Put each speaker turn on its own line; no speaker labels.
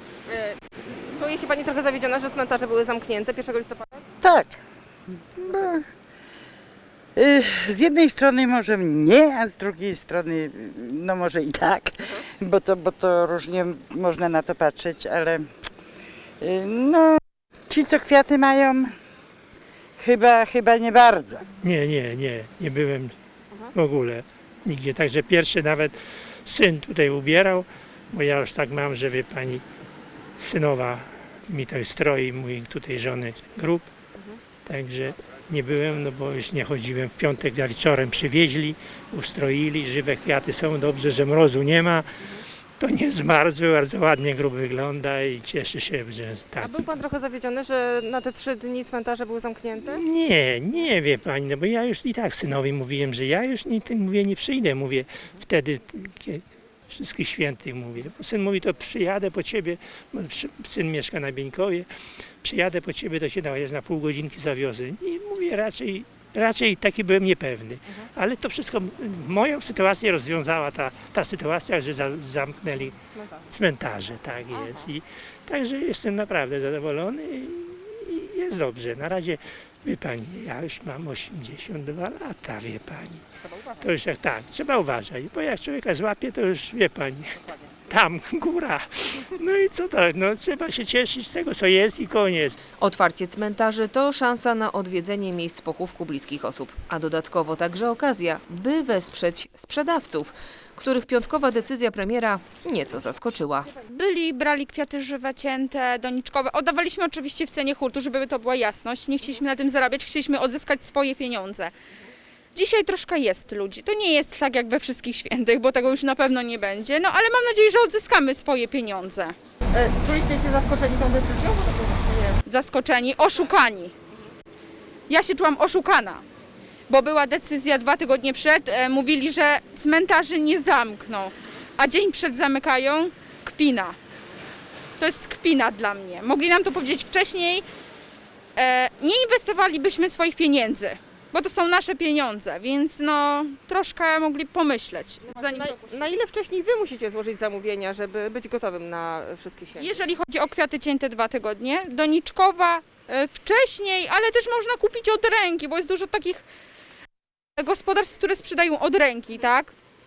Czuje się Pani trochę zawiedziona, że cmentarze były zamknięte 1 listopada?
Tak. Bo, y, z jednej strony może nie, a z drugiej strony no może i tak, bo to, bo to różnie można na to patrzeć, ale y, no ci co kwiaty mają chyba, chyba nie bardzo.
Nie, nie, nie, nie byłem w ogóle nigdzie. Także pierwszy nawet syn tutaj ubierał, bo ja już tak mam, że wie pani, synowa mi to stroi, mój tutaj żony grób. Także nie byłem, no bo już nie chodziłem. W piątek wieczorem przywieźli, ustroili, żywe kwiaty są, dobrze, że mrozu nie ma. To nie zmarzły, bardzo ładnie grób wygląda i cieszę się, że tak.
A był Pan trochę zawiedziony, że na te trzy dni cmentarze były zamknięte?
Nie, nie wie pani, no bo ja już i tak synowi mówiłem, że ja już nie, tym mówię, nie przyjdę, mówię wtedy kie- wszystkich świętych mówię. Bo syn mówi, to przyjadę po ciebie, syn mieszka na Bieńkowie, przyjadę po ciebie, to się dajesz na pół godzinki zawiozę. I mówię, raczej, raczej taki byłem niepewny. Ale to wszystko moją sytuację rozwiązała ta, ta sytuacja, że za, zamknęli cmentarze, tak jest. I, także jestem naprawdę zadowolony i, i jest dobrze. Na razie, wie pani, ja już mam 82 lata, wie pani. To już jak tak, trzeba uważać, bo jak człowieka złapie, to już wie pani. Tam, góra. No i co tak, no trzeba się cieszyć z tego, co jest i koniec.
Otwarcie cmentarzy to szansa na odwiedzenie miejsc pochówku bliskich osób, a dodatkowo także okazja, by wesprzeć sprzedawców, których piątkowa decyzja premiera nieco zaskoczyła.
Byli, brali kwiaty żywe, cięte, doniczkowe. Oddawaliśmy oczywiście w cenie hurtu, żeby to była jasność. Nie chcieliśmy na tym zarabiać, chcieliśmy odzyskać swoje pieniądze. Dzisiaj troszkę jest ludzi. To nie jest tak jak we wszystkich świętych, bo tego już na pewno nie będzie. No ale mam nadzieję, że odzyskamy swoje pieniądze.
E, czuliście się zaskoczeni tą decyzją?
Zaskoczeni, oszukani. Ja się czułam oszukana, bo była decyzja dwa tygodnie przed. E, mówili, że cmentarzy nie zamkną, a dzień przed zamykają. Kpina. To jest kpina dla mnie. Mogli nam to powiedzieć wcześniej. E, nie inwestowalibyśmy swoich pieniędzy, bo to są nasze pieniądze, więc no troszkę mogli pomyśleć. Zanim
Na, na ile wcześniej Wy musicie złożyć zamówienia, żeby być gotowym na wszystkich świętych?
Jeżeli chodzi o kwiaty cięte dwa tygodnie, doniczkowa e, wcześniej, ale też można kupić od ręki, bo jest dużo takich gospodarstw, które sprzedają od ręki, tak?